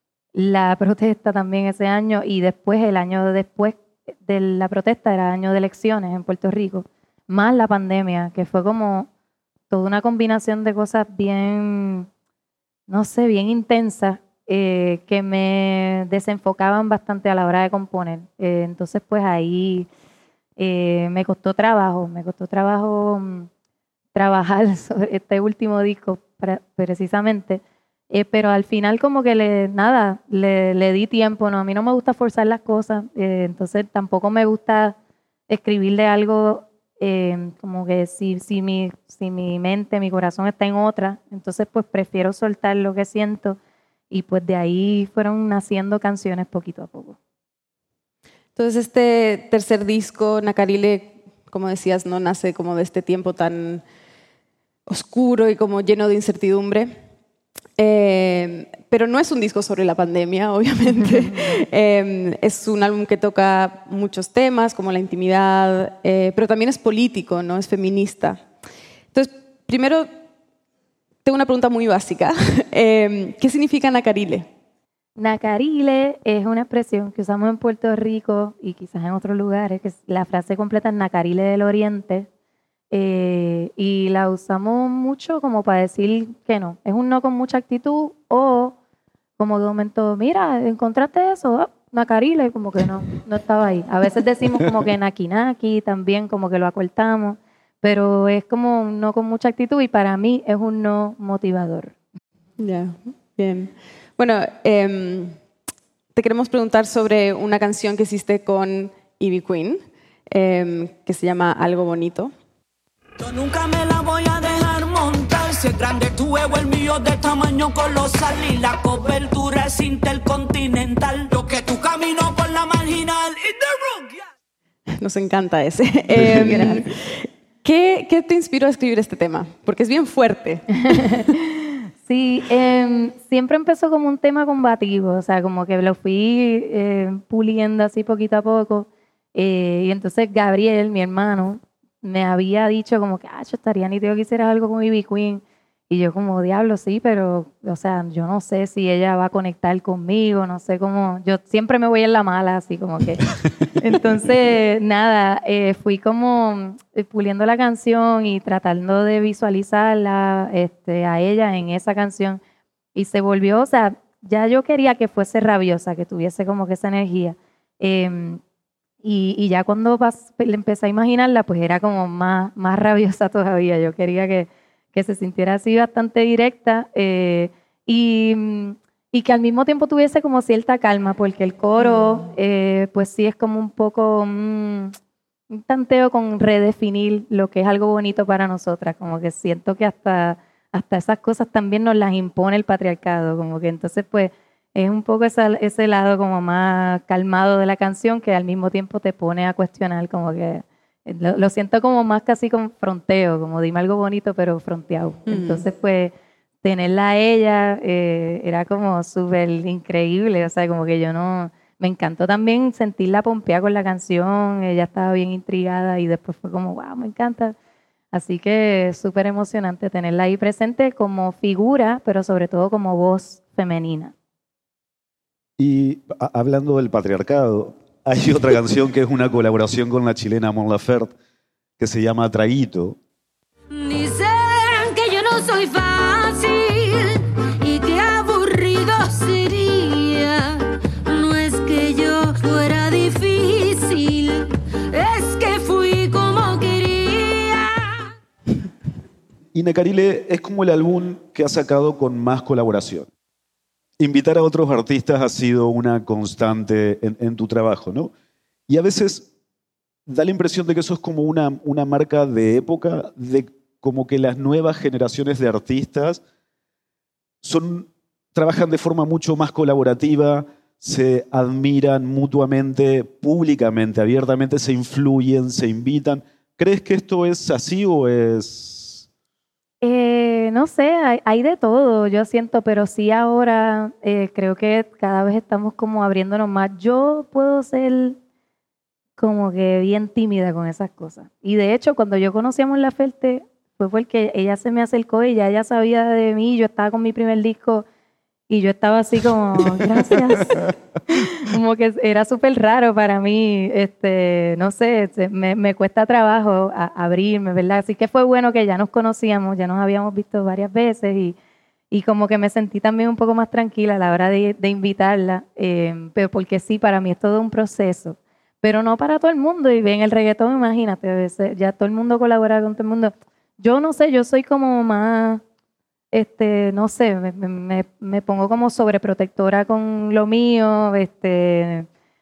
la protesta también ese año y después, el año después de la protesta, era año de elecciones en Puerto Rico, más la pandemia, que fue como toda una combinación de cosas bien, no sé, bien intensas, eh, que me desenfocaban bastante a la hora de componer. Eh, entonces, pues ahí eh, me costó trabajo, me costó trabajo mm, trabajar sobre este último disco pre- precisamente, eh, pero al final como que le, nada, le, le di tiempo, ¿no? A mí no me gusta forzar las cosas, eh, entonces tampoco me gusta escribirle algo eh, como que si, si, mi, si mi mente, mi corazón está en otra, entonces pues prefiero soltar lo que siento y pues de ahí fueron naciendo canciones poquito a poco. Entonces este tercer disco, Nacarile, como decías, no nace como de este tiempo tan oscuro y como lleno de incertidumbre. Eh, pero no es un disco sobre la pandemia, obviamente. Eh, es un álbum que toca muchos temas, como la intimidad, eh, pero también es político, ¿no? Es feminista. Entonces, primero, tengo una pregunta muy básica. Eh, ¿Qué significa Nacarile? Nacarile es una expresión que usamos en Puerto Rico y quizás en otros lugares, que es- la frase completa Nacarile del Oriente, eh, y la usamos mucho como para decir que no. Es un no con mucha actitud o como de momento, mira, encontraste eso, Ah, Nacarile, como que no, no estaba ahí. A veces decimos como que Nakinaki también, como que lo acortamos, pero es como un no con mucha actitud y para mí es un no motivador. Ya, bien. Bueno, em, te queremos preguntar sobre una canción que hiciste con Ivy Queen, em, que se llama Algo Bonito. Yo nunca me la voy a dejar montar. Si es grande tu huevo, el mío de tamaño colosal. Y la cobertura es intercontinental. Yo que tú camino por la marginal. y the rook, yeah. Nos encanta ese. Em, ¿qué, ¿Qué te inspiró a escribir este tema? Porque es bien fuerte. Sí, em, siempre empezó como un tema combativo, o sea, como que lo fui eh, puliendo así poquito a poco. eh, y entonces Gabriel, mi hermano, me había dicho como que, ah, yo estaría nítido que hicieras algo con Ivy Queen. Y yo como, diablo, sí, pero, o sea, yo no sé si ella va a conectar conmigo, no sé cómo, yo siempre me voy en la mala, así como que. Entonces, nada, eh, fui como eh, puliendo la canción y tratando de visualizarla este, a ella en esa canción. Y se volvió, o sea, ya yo quería que fuese rabiosa, que tuviese como que esa energía. Em, y, y ya cuando pas- le empecé a imaginarla, pues era como más, más rabiosa todavía. Yo quería que, que se sintiera así bastante directa eh, y, mm, y que al mismo tiempo tuviese como cierta calma, porque el coro, eh, pues sí es como un poco, mm, un tanteo con redefinir lo que es algo bonito para nosotras, como que siento que hasta, hasta esas cosas también nos las impone el patriarcado, como que entonces pues es un poco ese lado como más calmado de la canción que al mismo tiempo te pone a cuestionar, como que lo, siento como más casi con fronteo, como dime algo bonito pero fronteado. Mm. Entonces pues tenerla a ella eh, era como súper increíble, o sea, como que yo no me encantó también sentirla pompeada con la canción, ella estaba bien intrigada y después fue como, wow, me encanta. Así que súper emocionante tenerla ahí presente como figura, pero sobre todo como voz femenina. Y hablando del patriarcado, hay otra canción que es una colaboración con la chilena Mon Laferte que se llama Traguito. Dicen que yo no soy fácil y que aburrido sería. No es que yo fuera difícil, es que fui como quería. Y Necarile es como el álbum que ha sacado con más colaboración. Invitar a otros artistas ha sido una constante en, tu trabajo, ¿no? Y a veces da la impresión de que eso es como una, una marca de época, de como que las nuevas generaciones de artistas son, trabajan de forma mucho más colaborativa, se admiran mutuamente, públicamente, abiertamente, se influyen, se invitan. ¿Crees que esto es así o es...? Eh, no sé, hay, hay de todo, yo siento, pero sí ahora eh, creo que cada vez estamos como abriéndonos más. Yo puedo ser como que bien tímida con esas cosas. Y de hecho, cuando yo conocí a Mon Laferte, fue porque ella se me acercó y ya ella sabía de mí, yo estaba con mi primer disco y yo estaba así como, gracias. como que era súper raro para mí, este, no sé, me, me cuesta trabajo a- abrirme, ¿verdad? Así que fue bueno que ya nos conocíamos, ya nos habíamos visto varias veces y, y como que me sentí también un poco más tranquila a la hora de, de invitarla, eh, pero porque sí, para mí es todo un proceso, pero no para todo el mundo. Y en el reggaetón, imagínate, a veces ya todo el mundo colabora con todo el mundo. Yo no sé, yo soy como más, este, no sé, me, pongo como sobreprotectora con lo mío, este,